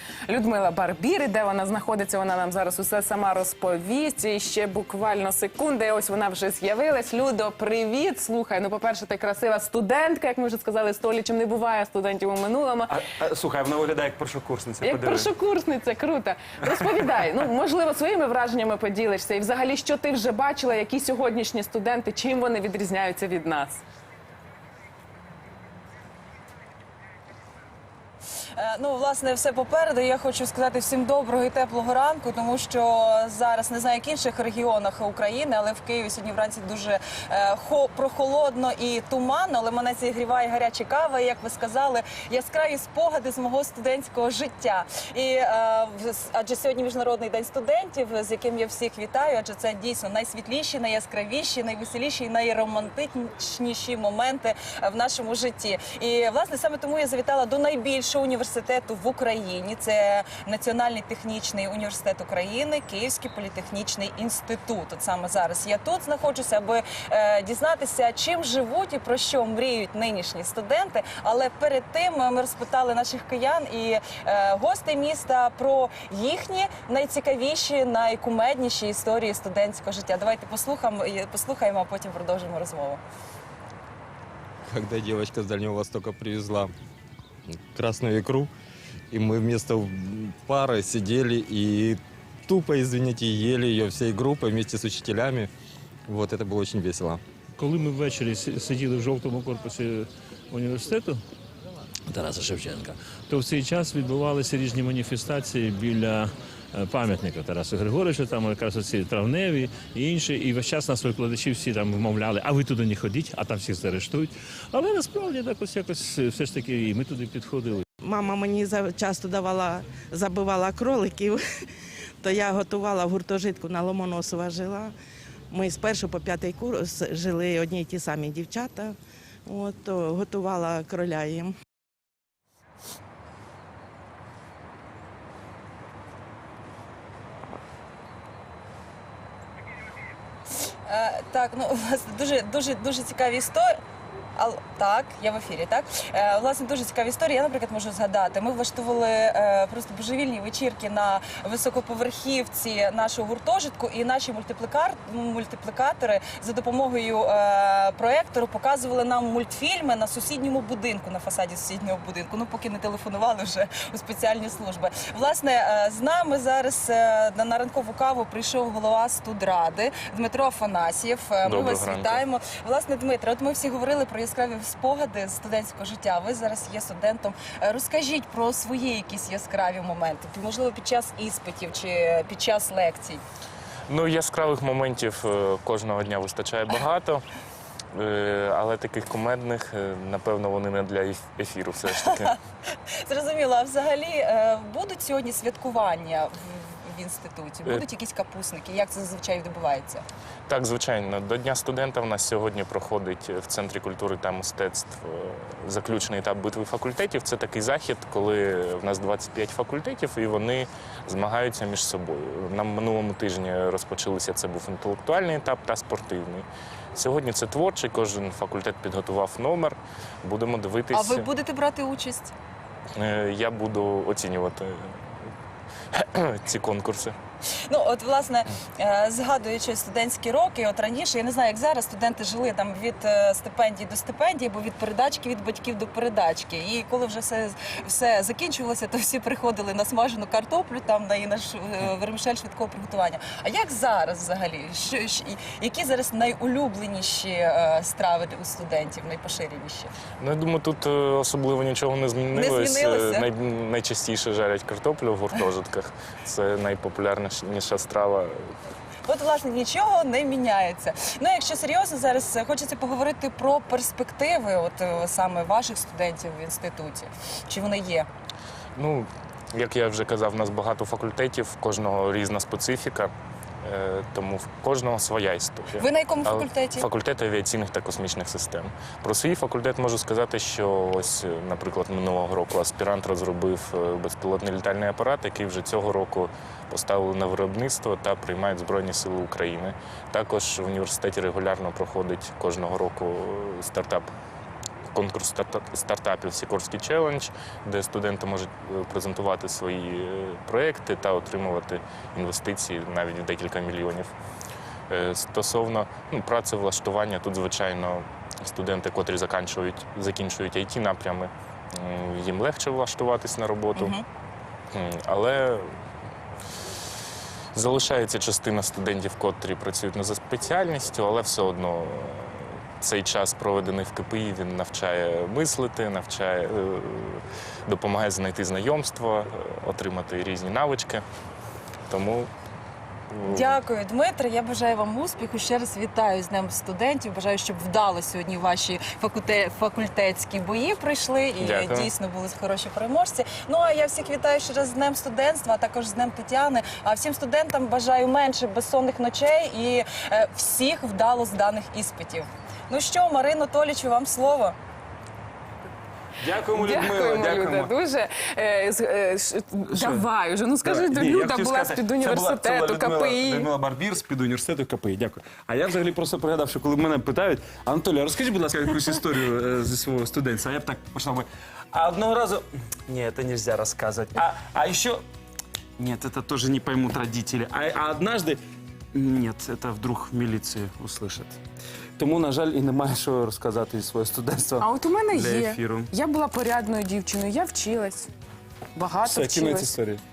Людмила Барбір, і де вона знаходиться, вона нам зараз усе сама розповість. І ще буквально секунди. Ось вона вже з'явилась. Людо, привіт. Слухай, ну по-перше, ти красива студентка, як ми вже сказали, столічем не буває студентів у минулому. А, а, слухай, вона виглядає як першокурсниця. Як подиви. першокурсниця, круто. Розповідай, ну можливо, своїми враженнями поділишся. І взагалі, що ти вже бачила, які сьогоднішні студенти, чим вони відрізняються від нас? Е, Ну, власне, все попереду. Я хочу сказати всім доброго і теплого ранку, тому що зараз не знаю, як інших регіонах України, але в Києві сьогодні вранці дуже е, прохолодно і туманно. Але мене зігріває гаряча кава. І, як ви сказали, яскраві спогади з мого студентського життя. І е, адже сьогодні міжнародний день студентів, з яким я всіх вітаю. Адже це дійсно найсвітліші, найяскравіші, найвеселіші і найромантичніші моменти е, в нашому житті. І власне саме тому я завітала до найбільшого університету в Україні. Це Національний технічний університет України, Київський політехнічний інститут. От саме зараз я тут знаходжуся, аби е, дізнатися, чим живуть і про що мріють нинішні студенти. Але перед тим е, ми розпитали наших киян і е, гостей міста про їхні найцікавіші, найкумедніші історії студентського життя. Давайте послухаємо, послухаємо, а потім продовжимо розмову. когда девочка с Дальнего Востока привезла красную икру, и мы вместо пары сидели и тупо, извините, ели ее всей группой вместе с учителями. Вот это было очень весело. Коли ми ввечері сиділи в жовтому корпусі університету Тараса Шевченка, то в цей час відбувалися різні маніфестації біля пам'ятника Тарасу Григоровичу, там якраз оці травневі і інші. І весь час нас викладачі всі там вмовляли, а ви туди не ходіть, а там всіх заарештують. Але насправді так ось якось е, все ж таки і ми туди підходили. Мама мені часто давала, забивала кроликів, то я готувала в гуртожитку на Ломоносова жила. Ми з першого по п'ятий курс жили одні й ті самі дівчата. От, готувала кроля їм. Так, ну власне дуже дуже дуже цікаві історії. Ал, так, я в ефірі, так е, власне дуже цікаві історії. Я, наприклад, можу згадати. Ми влаштували е, просто божевільні вечірки на високоповерхівці нашого гуртожитку, і наші мультиплікар... мультиплікатори за допомогою е, проектору показували нам мультфільми на сусідньому будинку, на фасаді сусіднього будинку. Ну, поки не телефонували вже у спеціальні служби. Власне, е, з нами зараз е, на на ранкову каву прийшов голова студради Дмитро Афанасьєв. Е, Ми Доброго вас ранку. вітаємо. Власне, Дмитро, от ми всі говорили про яскраві спогади з студентського життя. Ви зараз є студентом. Е, Розкажіть про свої якісь яскраві моменти, можливо, під час іспитів чи під час лекцій. Ну, яскравих моментів е, кожного дня вистачає багато, е, але таких кумедних, е, напевно, вони не для ефіру все ж таки. Зрозуміло, а взагалі будуть сьогодні святкування в, інституті? Будуть якісь капусники? Як це зазвичай відбувається? Так, звичайно, до Дня студента в нас сьогодні проходить в Центрі культури та мистецтв е, заключний етап битви факультетів. Це такий захід, коли в нас 25 факультетів і вони змагаються між собою. На минулому тижні розпочалися це був інтелектуальний етап та спортивний. Сьогодні це творчий, кожен факультет підготував номер. Будемо дивитися. А ви будете брати участь? Е, Я буду оцінювати ці конкурси. Ну, от, власне, е, згадуючи студентські роки, от раніше, я не знаю, як зараз студенти жили там від е, стипендії до стипендії, або від передачки від батьків до передачки. І коли вже все, все закінчувалося, то всі приходили на смажену картоплю, там на і на е, вермишель швидкого приготування. А як зараз взагалі? Що, які зараз найулюбленіші страви у студентів, найпоширеніші? Ну, я думаю, тут особливо нічого не змінилось. змінилося? Е, Най, найчастіше жарять картоплю в гуртожитках. Це найпопулярніша страва. От, власне, нічого не міняється. Ну, якщо серйозно, зараз е, хочеться поговорити про перспективи, от е, саме ваших студентів в інституті. Чи вони є? Ну, як я вже казав, у нас багато факультетів, кожного різна специфіка. Е, Тому в кожного своя історія. Ви на якому факультеті? Факультет авіаційних та космічних систем. Про свій факультет можу сказати, що ось, е, наприклад, минулого року аспірант розробив е, безпілотний літальний апарат, який вже цього року поставили на виробництво та приймають Збройні Сили України. Також в університеті регулярно проходить кожного року стартап. Конкурс стартапів Сікорський челендж, де студенти можуть е, презентувати свої е, проекти та отримувати інвестиції навіть в декілька мільйонів. Е, Стосовно ну, працевлаштування, тут, звичайно, студенти, котрі закінчують, закінчують it напрями, їм легше влаштуватись на роботу. М, Але залишається частина студентів, котрі працюють не за спеціальністю, але все одно цей час, проведений в КПІ, він навчає мислити, навчає, е, допомагає знайти знайомства, е, отримати різні навички. Тому Дякую, Дмитре. Я бажаю вам успіху. Ще раз вітаю з Днем студентів. Бажаю, щоб вдало сьогодні ваші факульте- факультетські бої пройшли і Дякую. дійсно були хороші переможці. Ну а я всіх вітаю ще раз з Днем студентства, а також з Днем Тетяни. А всім студентам бажаю менше безсонних ночей і е, всіх вдало зданих іспитів. Ну що, Марино Толічу, вам слово. Дякуємо, Людмила. Дякуємо, Люда. Дуже Е, з- е, давай уже. Ну скажи, Ні, Люда була з сказати, під це була, це була КПІ. Людмила Барбір з під університету КПІ. Дякую. А я взагалі просто пригадав, що коли мене питають, Анатолій, розкажи, будь ласка, якусь історію е, зі свого студентства. А я б так почав би. А одного разу ні, це можна розказувати. А, а ще нет, это тоже не поймуть родителі. А, а однажды нет, это вдруг в милиции услышать. Тому, на жаль, і немає що розказати зі свого студентства. А от у мене для є. ефіру. Я була порядною дівчиною, я вчилась. Багато Все, кінець вчилась. історії.